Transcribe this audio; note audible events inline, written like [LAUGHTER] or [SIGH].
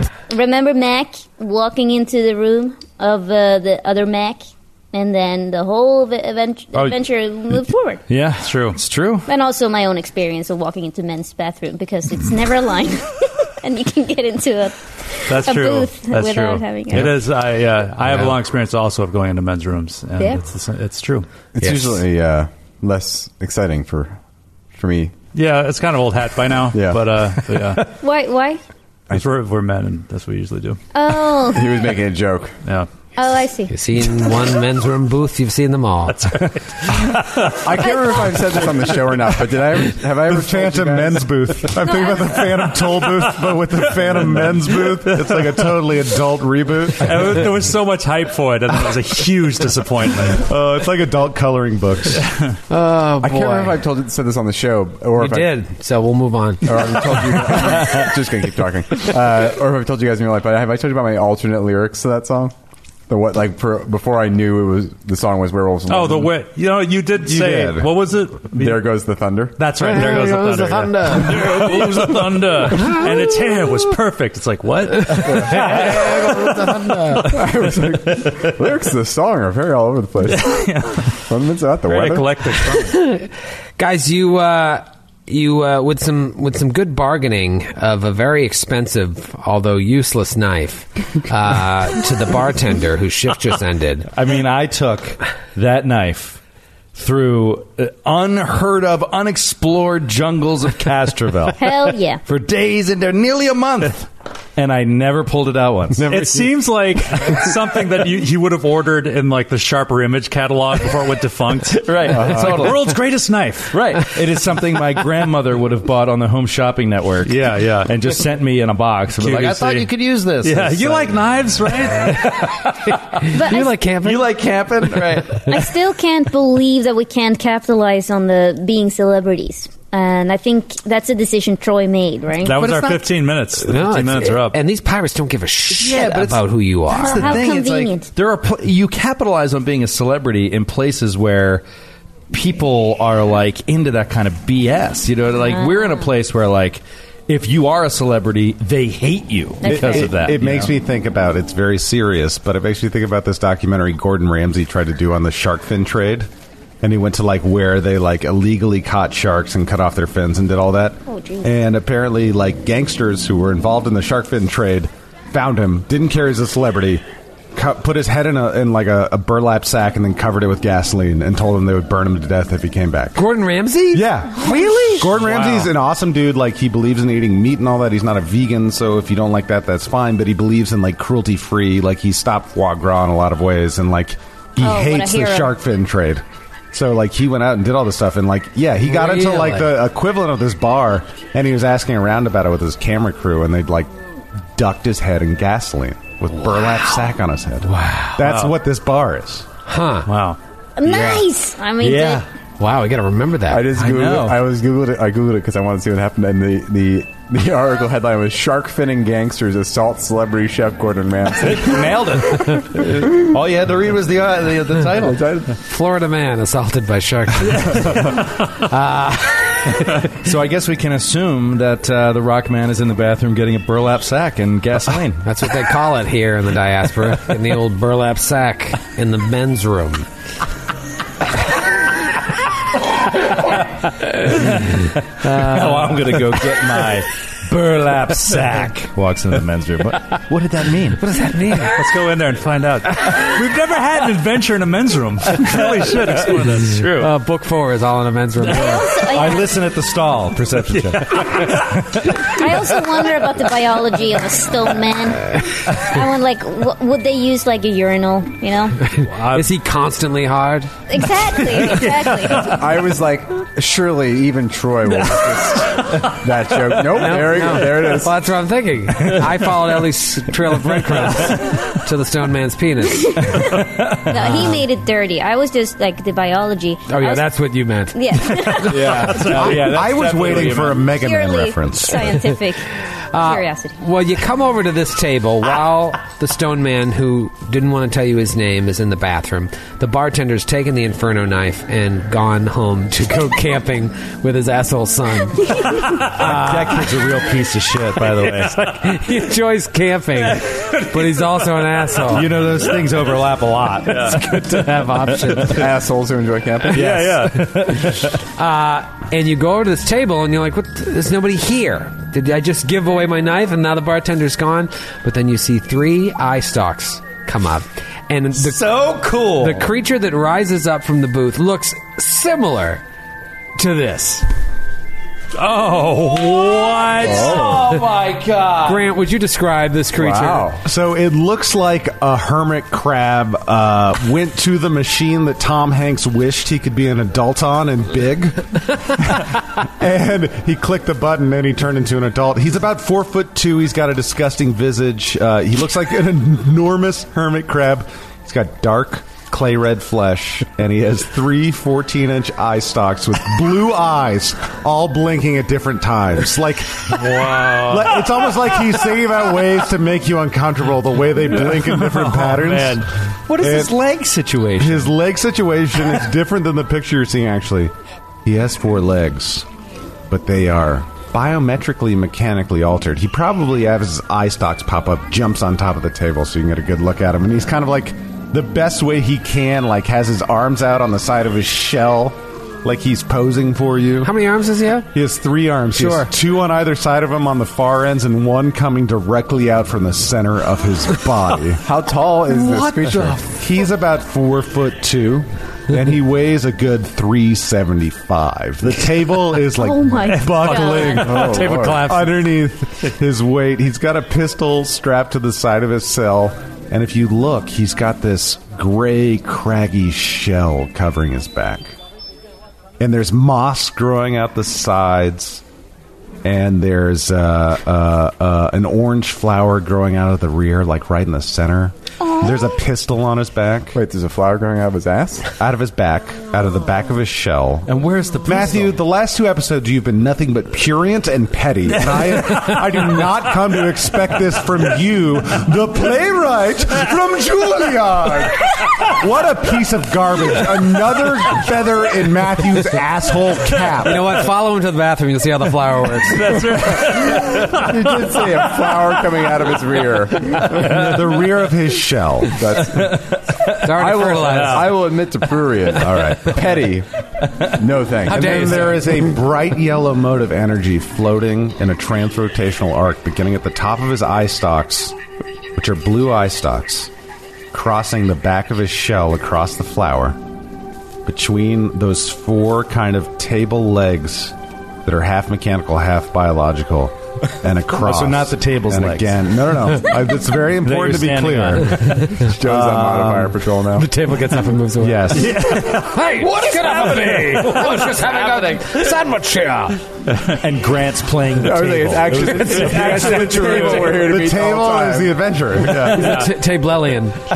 Remember Mac walking into the room of uh, the other Mac and then the whole v- advent- Oh, adventure moved forward. Yeah, It's true. It's true. And also my own experience of walking into men's bathroom because it's never a line, [LAUGHS] and you can get into a That's a true. booth That's without true. having It a- is. I uh, I have Yeah. a long experience also of going into men's rooms, and Yeah. it's it's true. It's Yes. usually uh, less exciting for for me. Yeah, it's kind of old hat by now. Yeah. but uh, [LAUGHS] but yeah, why why. Because we're, we're men, and that's what we usually do. Oh, He was making a joke. Yeah, oh, I see. You've [LAUGHS] seen one men's room booth, you've seen them all. I can't remember if I've said this on the show or not, but did I ever, have I ever The told you Phantom guys- Men's [LAUGHS] Booth. I'm thinking about the Phantom Toll Booth, but with the Phantom Men's Booth, it's like a totally adult reboot. And there was so much hype for it, and it was a huge disappointment. Oh, it's like adult coloring books. Oh, boy. I can't remember if I told said this on the show or you if I- did, so we'll move on. [LAUGHS] or I've told you. [LAUGHS] just gonna keep talking. Uh, or if I've told you guys in real life, but have I told you about my alternate lyrics to that song? The what? Like for, before I knew it was the song was werewolves. in [LAUGHS] Oh, the London. way you know you did say did. what was it? There goes the thunder. That's right. There goes, the thunder. yeah. There goes [LAUGHS] the thunder, and its hair was perfect. It's like what? [LAUGHS] I was like, lyrics to the song are very all over the place. One minute's about the Very weather. eclectic. Guys, you uh, you uh, with some with some good bargaining of a very expensive although useless knife uh, to the bartender whose shift just ended. I mean, I took that knife through uh, unheard of, unexplored jungles of [LAUGHS] Castroville Hell yeah. for days and nearly a month, and I never pulled it out [LAUGHS] once. It seems like something that you, you would have ordered in like the Sharper Image catalog before it went defunct. [LAUGHS] Right, totally. World's greatest knife. Right. It is something my grandmother would have bought on the Home Shopping Network. Yeah, yeah. And just sent me in a box. And be like, I Curiosity. thought you could use this. Yeah, It's you like knives, right? But I, like camping? You like [LAUGHS] camping? Right. I still can't believe that we can't capitalize on the being celebrities. And I think that's a decision Troy made, right? That was it's our not- 15 minutes. The No, 15 it's- minutes are up. And these pirates don't give a shit Yeah, but it's- about who you are. How it's convenient. there are pl- you capitalize on being a celebrity in places where people are like into that kind of BS. You know, like we're in a place where like if you are a celebrity, they hate you because right. of that. It, you makes know? me think about it's very serious, but it makes me think about this documentary Gordon Ramsay tried to do on the shark fin trade. And he went to like where they like illegally caught sharks and cut off their fins and did all that. Oh, geez. and apparently, like gangsters who were involved in the shark fin trade found him, didn't care he's a celebrity, cut, put his head in a in like a, a burlap sack and then covered it with gasoline and told him they would burn him to death if he came back. Gordon Ramsay? Yeah. Really? Gordon Ramsay's an awesome dude. Like he believes in eating meat and all that. He's not a vegan, so if you don't like that, that's fine. But he believes in like cruelty free. Like he stopped foie gras in a lot of ways, and like he Oh, what a hates the hero. shark fin trade. So like he went out and did all this stuff, and like yeah, he got into like Really? the equivalent of this bar, and he was asking around about it with his camera crew, and they'd like ducked his head in gasoline with burlap sack on his head. Wow, that's what this bar is. Huh. Wow. nice. I mean, Yeah. Wow, I got to remember that. I just I googled. know. I, was googled it. I googled it because I wanted to see what happened. And the the, [LAUGHS] the article headline was "Shark Finning Gangsters Assault Celebrity Chef Gordon [LAUGHS] Ramsay." nailed it. [LAUGHS] All you had to read was the uh, the, the title. Florida man assaulted by [LAUGHS] shark. [LAUGHS] Uh, So I guess we can assume that uh, the Rock Man is in the bathroom getting a burlap sack and gasoline. [LAUGHS] That's what they call it here in the diaspora, in the old burlap sack in the [LAUGHS] men's room. oh, I'm gonna go get my burlap sack. Walks into the men's room. [LAUGHS] What, what did that mean? What does that mean? Let's go in there and find out. We've never had an adventure in a men's room. really should explore that. It's true. Uh, book four is all in a men's room. I listen at the stall. Perception check. I also wonder about the biology of a stone [LAUGHS] man. I want, like, w- would they use like a urinal? You know, [LAUGHS] Is he constantly hard? [LAUGHS] exactly, exactly. I was like, surely even Troy [LAUGHS] will resist that joke. Nope, there, it- there it is. Well, that's what I'm [LAUGHS] thinking. I followed Ellie's trail of breadcrumbs to the stone [LAUGHS] man's penis. Ah. No, Uh-huh. he made it dirty. I was just like the biology. Oh, I yeah, was- that's what you meant. yeah. [LAUGHS] yeah, I was waiting for a Mega Man purely reference. Scientific. Uh, Curiosity. Well, you come over to this table while the stone man, who didn't want to tell you his name, is in the bathroom. The bartender's taken the inferno knife and gone home [LAUGHS] to go camping with his asshole son. uh, that kid's a real [LAUGHS] piece of shit, by the way. [LAUGHS] he enjoys camping, but he's also an asshole. You know those things overlap a [LAUGHS] lot. It's good to have options. Assholes who enjoy camping. Yes. Yeah, yeah. [LAUGHS] Uh, and you go over to this table and you're like, "What? There's nobody here. Did I just give away my knife and now the bartender's gone?" But then you see three eye stalks come up, and the, So cool. the creature that rises up from the booth looks similar to this. Oh, what? Oh my god. Grant, would you describe this creature? Wow. So it looks like a hermit crab uh, went to the machine that Tom Hanks wished he could be an adult on and big, [LAUGHS] and he clicked the button and he turned into an adult. He's about four foot two. He's got a disgusting visage. Uh, he looks like an enormous hermit crab. He's got dark clay red flesh, and he has three 14 inch eye stalks with blue [LAUGHS] eyes, all blinking at different times. Like, wow. it's almost like he's thinking about ways to make you uncomfortable the way they blink in different patterns. man. What is And this leg situation? His leg [LAUGHS] situation is different than the picture you're seeing, actually. He has four legs, but they are biometrically mechanically altered. He probably, as his eye stalks pop up, jumps on top of the table so you can get a good look at him. And he's kind of like the best way he can, like, has his arms out on the side of his shell, like he's posing for you. How many arms does he have? He has three arms. He has Sure. two on either side of him on the far ends, and one coming directly out from the center [LAUGHS] of his body. How tall is this What creature? the f- He's about four foot two, and he weighs a good three seventy five. The [LAUGHS] table is like Oh my buckling Oh, Lord. underneath his weight. He's got a pistol strapped to the side of his cell, and if you look, he's got this gray, craggy shell covering his back, and there's moss growing out the sides. And there's uh, uh, uh, an orange flower growing out of the rear, like right in the center. There's a pistol on his back, Wait, there's a flower growing out of his ass? out of his back, out of the back of his shell. And where's the pistol? Matthew, the last two episodes you've been nothing but purient and petty. [LAUGHS] And I, I do not come to expect this from you, the playwright from Juilliard. What a piece of garbage. Another feather in Matthew's asshole cap. You know what? Follow him to the bathroom. You'll see how the flower works. [LAUGHS] [LAUGHS] you did say a flower coming out of his [LAUGHS] rear. the rear of his shell. That's, It's already I will, fertilized. I will admit to prurient. All [LAUGHS] right. Petty. No thanks. How And dare then you, there sir. is a bright yellow mode of energy floating in a transrotational arc beginning at the top of his eye stalks, which are blue eye stalks, crossing the back of his shell across the flower. Between those four kind of table legs that are half mechanical, half biological, and across. so not the table's and legs. Again, no, no, no. I- It's very important to be standing clear. on. [LAUGHS] Joe's on modifier patrol now. table gets up and moves away. Yes. Hey, what is happening? What's just happening? A sandwich here. [LAUGHS] and Grant's playing the Or table. they- it's actually, it's, [LAUGHS] actually the table we're here to the meet all table time. is the adventure. Yeah. T- Tablelian.